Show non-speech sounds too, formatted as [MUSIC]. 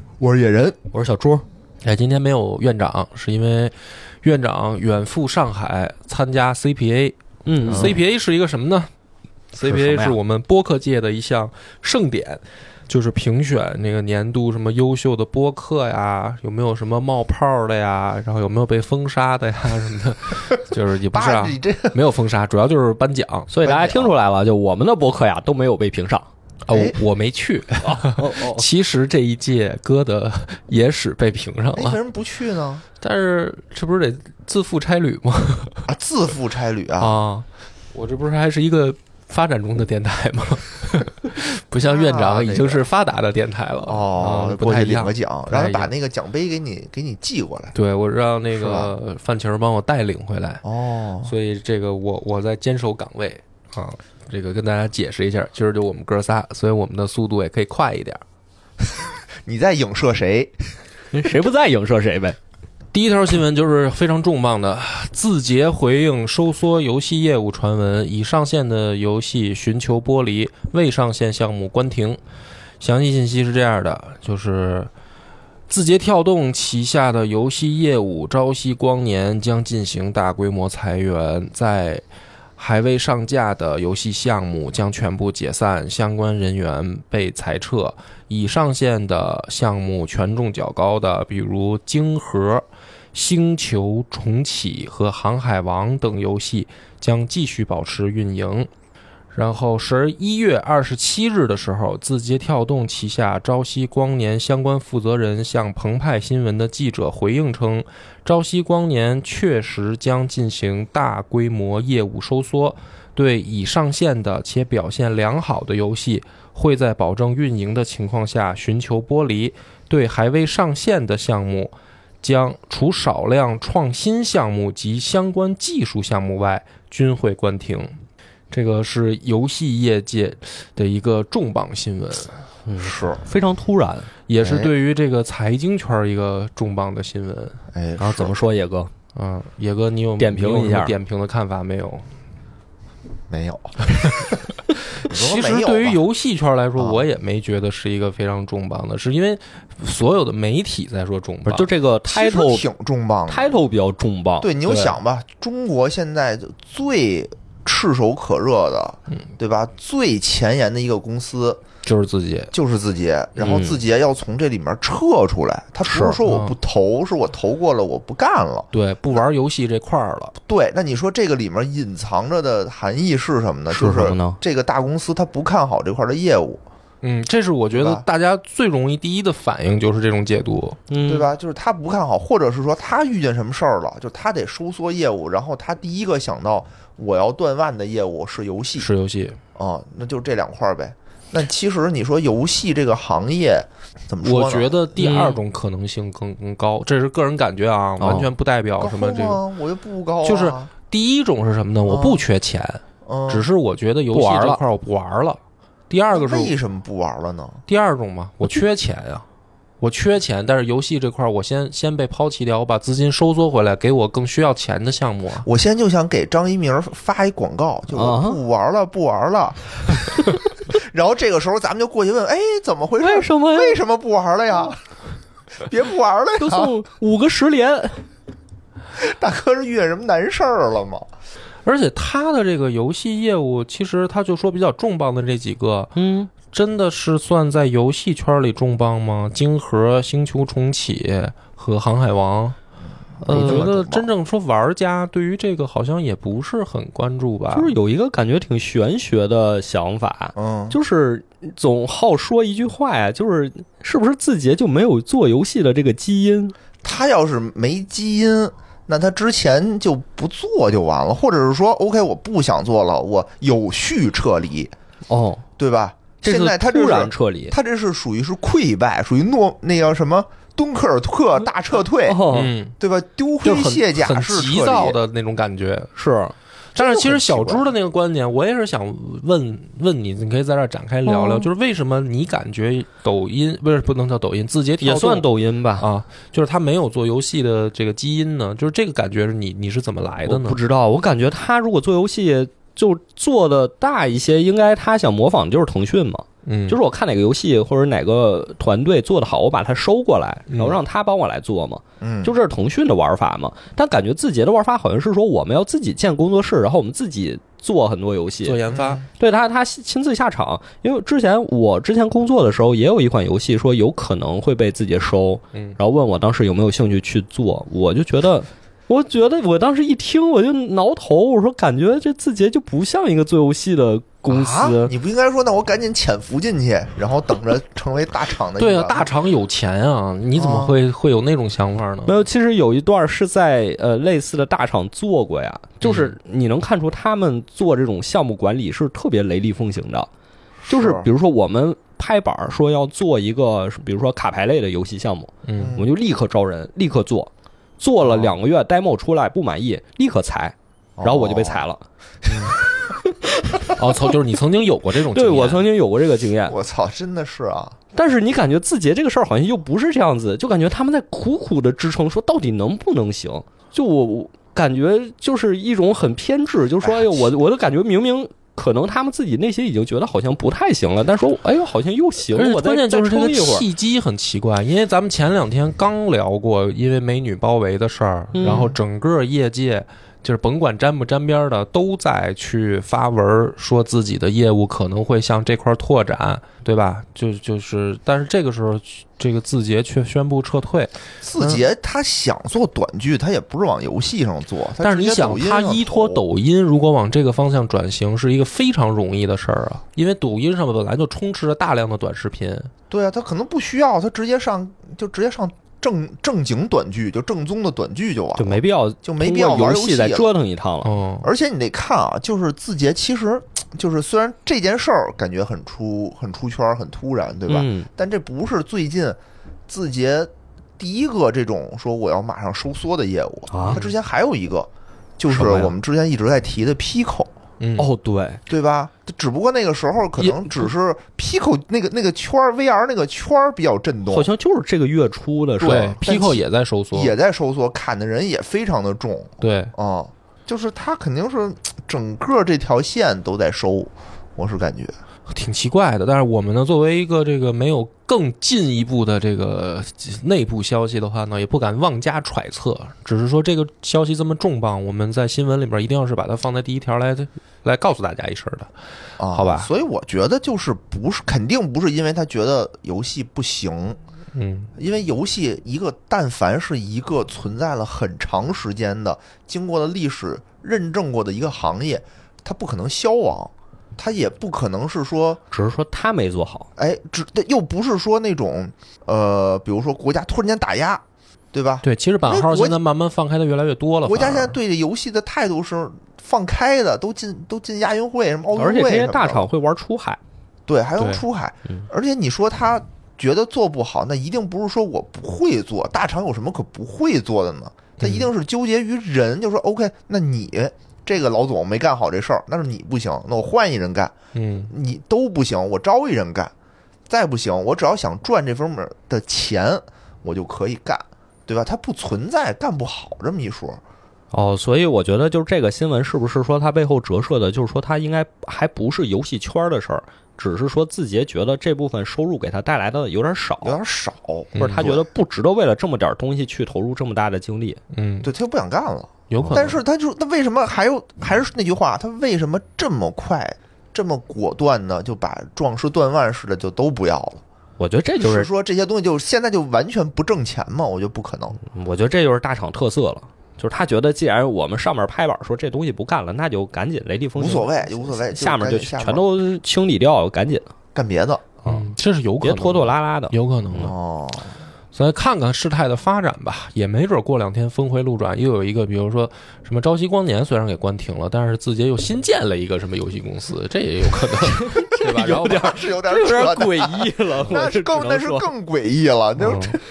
我是野人，我是小朱。哎，今天没有院长，是因为院长远赴上海参加 CPA。嗯 CPA 是一个什么呢什么？CPA 呀是我们播客界的一项盛典，就是评选那个年度什么优秀的播客呀，有没有什么冒泡的呀，然后有没有被封杀的呀 [LAUGHS] 什么的，就是也不是啊爸，你这 [LAUGHS] 没有封杀，主要就是颁奖啊、所以大家听出来了，就我们的博客呀都没有被评上。我我没去，哦 [LAUGHS] 哦， [LAUGHS] 其实这一届歌的野史被评上哎为了，什么不去呢？但是这不是得自负差旅吗？啊，自负差旅啊，啊，我这不是还是一个发展中的电台吗？ [LAUGHS] 不像院啊长那已经个是发达的电台了哦嗯，不过太去一领样个。奖，不太然一样后把那个奖杯给你给你寄过来。对，我让那是个范球帮我带领回来，哦，所以这个我我在坚守岗位啊。这个跟大家解释一下，今儿就我们哥仨，所以我们的速度也可以快一点。你在影射谁？谁不在影射谁呗。第一条新闻就是非常重磅的，字节回应收缩游戏业务传闻，已上线的游戏寻求剥离，未上线项目关停。详细信息是这样的，就是字节跳动旗下的游戏业务朝夕光年将进行大规模裁员，在还未上架的游戏项目将全部解散，相关人员被裁撤。已上线的项目权重较高的，比如《晶核》《星球重启》和《航海王》等游戏将继续保持运营。然后，十一月二十七日的时候，字节跳动旗下朝夕光年相关负责人向澎湃新闻的记者回应称，朝夕光年确实将进行大规模业务收缩，对已上线的且表现良好的游戏，会在保证运营的情况下寻求剥离；对还未上线的项目，将除少量创新项目及相关技术项目外，均会关停。这个是游戏业界的一个重磅新闻，是，非常突然。也是对于这个财经圈儿一个重磅的新闻。哎，然后怎么说，野哥？啊，野哥，你有点评你有什么一下点评的看法没有？是没有？其实对于游戏圈来说，啊我也没觉得是一个非常重磅的，是因为所有的媒体在说重不磅是，，就这个开头 title 挺重磅的。 title 比较重磅。对，你就想吧，中国现在最炙手可热的，对吧？最前沿的一个公司就是自己就是字节，然后嗯字节要从这里面撤出来，他不是是说我不嗯投，是我投过了，我不干了。对不玩游戏这块儿了。对，那你说这个里面隐藏着的含义是什么呢？是就什么呢是这个大公司它不看好这块的业务，嗯，这是我觉得对吧大家最容易第一的反应就是这种解读。嗯，对？吧？就是他不看好，或者是说他遇见什么事儿了，就他得收缩业务，然后他第一个想到我要断腕的业务是游戏是游戏，啊、那就这两块儿呗。那其实你说游戏这个行业怎么说呢？我觉得第二种可能性更更高，这是个人感觉啊，哦完全不代表嗯高什么这个。吗？我又不高啊、就是第一种是什么呢？我嗯不缺钱，嗯，只是我觉得游不戏玩这了块儿我不玩了。第二个是为什么不玩了呢？第二种嘛，我缺钱呀、我缺钱，但是游戏这块儿我先先被抛弃掉，我把资金收缩回来，给我更需要钱的项目啊。我现在就想给张一鸣发一广告，就我啊哈不玩了，不玩 [LAUGHS] 了。然后这个时候咱们就过去问，哎，怎么回事？为什么呀？为什么不玩了呀？别不玩了就呀！送五个十连，大哥是遇见什么难事儿了吗？而且他的这个游戏业务，其实他就说比较重磅的这几个，嗯，真的是算在游戏圈里重磅吗？晶核、星球重启和航海王。呃，我我觉觉得重得磅真正说玩家对于这个好像也不是很关注吧，就是有一个感觉挺玄学的想法，嗯，就是总好说一句话呀，就是是不是字节就没有做游戏的这个基因？他要是没基因，那他之前就不做就完了，或者是说，OK，我不想做了，我有序撤离，哦，对吧？这现在是他突这然是撤离。他这是属于是溃败，属于诺那叫什么敦刻尔克大撤退，哦，嗯，对吧？丢就盔很卸甲很式急撤躁离的那种感觉，是，但是其实小这就猪很奇的那个观点，我也是想问问你，你可以在这儿展开聊聊，哦就是为什么你感觉抖音不是不能叫抖音，字节跳也动算抖音吧。啊，就是它没有做游戏的这个基因呢？就是这个感觉是你你是怎么来的我呢不？知道，我感觉他如果做游戏就做的大一些，应该他想模仿就是腾讯嘛。嗯，就是我看哪个游戏或者哪个团队做得好，我把它收过来，嗯然后让他帮我来做嘛。嗯，就这是腾讯的玩法嘛。但感觉字节的玩法好像是说我们要自己建工作室，然后我们自己做很多游做戏。研发，对他，他亲自下场。因为之前我之前工作的时候，也有一款游戏说有可能会被字节收，嗯，然后问我当时有没有兴趣去做，我就觉得。我觉得我当时一听我就挠头，我说感觉这字节就不像一个做游戏的啊公司，。你不应该说，那我赶紧潜伏进去，然后等着成为大厂的一对员啊，大厂有钱啊，你怎么啊会会有那种想法呢哦没？有，其实有一段是在呃类似的大厂做过呀，就是你能看出他们做这种项目管理是特别雷厉风行的，就是比如说我们拍板儿说要做一个，比如说卡牌类的游戏项目，嗯嗯我们就立刻招人，立刻做，做了两个月 demo 出来不满意，立刻裁，然后我哦就被裁了。嗯哦，操， [LAUGHS] 就是你曾经有过这种经对验，我曾经有过这个经验哦。，我操，真的是啊，但是你感觉字节这个事儿好像又不是这样子，就感觉他们在苦苦的支撑，说到底能不能行？就我我感觉就是一种很偏执，就说哎呀哎呦，我我都感觉明明可能他们自己内心已经觉得好像不太行了，但说哎呦好像又行而，且我再关键就是再这撑个一会儿。契机很奇怪，因为咱们前两天刚聊过因为美女包围的事儿，嗯然后整个业界就是甭管沾不沾边儿的，都在去发文儿说自己的业务可能会向这块儿拓展，对吧？就就是，但是这个时候，这个字节却宣布撤退。字节他想做短剧，他也不是往游戏上做，它但是你直接想抖，音它上依托投，抖音，如果往这个方向转型，是一个非常容易的事儿啊，因为抖音上面本来就充斥着大量的短视频。对啊，他可能不需要，他直接上就直接上正正经短剧，就正宗的短剧就完就了，没必要就没必要通过玩游游戏戏再了折腾一趟了。嗯，而且你得看啊，就是字节，其实就是虽然这件事儿感觉很出很出圈儿、很突然，对吧？嗯但这不是最近字节第一个这种说我要马上收缩的业务啊它之前还有一个，就是什么呀我们之前一直在提的 Pico，嗯，哦，对，对吧？只不过那个时候可能只是 Pico 那个那个圈儿 VR 那个圈儿比较震动好，像就是这个月初的时候对但， ，Pico 其也在收缩，也在收缩，砍的人也非常的重对。啊、就是它肯定是整个这条线都在收，我是感觉。挺奇怪的。但是我们呢，作为一个这个没有更进一步的这个内部消息的话呢，也不敢妄加揣测，只是说这个消息这么重磅，我们在新闻里边一定要是把它放在第一条来来告诉大家一声的。啊，好吧所以我觉得就是不是肯定不是因为他觉得游戏不行，嗯，因为游戏一个但凡是一个存在了很长时间的、经过了历史认证过的一个行业，它不可能消亡，它也不可能是说只是说他没做好。哎，只又不是说那种呃，比如说国家突然间打压，对吧？对，其实版因号为国现在慢慢放开的越来越多了，国家哎反现而在对这游戏的态度是放开的，都进都进亚运会什么奥运会，而且这些大厂会玩出海，对，还能对出海嗯。而且你说他觉得做不好，那一定不是说我不会做，大厂有什么可不会做的呢？他一定嗯是纠结于人，就说 OK，那你这个老总没干好这事儿，那是你不行，那我换一人干，嗯你都不行，我招一人干，再不行，我只要想赚这方面的钱，我就可以干，对吧？它不存在干不好这么一说，哦，所以我觉得就是这个新闻是不是说它背后折射的，就是说它应该还不是游戏圈的事儿，只是说字节觉得这部分收入给它带来的有点少，有点嗯少，或者他觉得不值得为了这么点儿东西去投入这么大的精力。嗯，对，他就不想干了。有可能。但是他就那为什么还有还是那句话，他为什么这么快这么果断呢？就把壮士断腕似的就都不要了，我觉得这就是是，说这些东西就现在就完全不挣钱嘛？我觉得不可能。我觉得这就是大厂特色了。就是他觉得，既然我们上面拍板说这东西不干了，那就赶紧雷厉风无行，所谓，无所谓，下面就就下全都清理掉，赶紧干别的啊，嗯，这是有可别能，拖嗯拖，拉拉的。有可能的。哦。咱看看事态的发展吧，也没准过两天峰回路转，又有一个，比如说什么朝夕光年虽然给关停了，但是字节又新建了一个什么游戏公司，这也有可 [LAUGHS] 能，对吧？然后有点儿是有点 [LAUGHS] 这有点扯淡诡异了， [LAUGHS] 那我是只能更那是说更诡异了，那嗯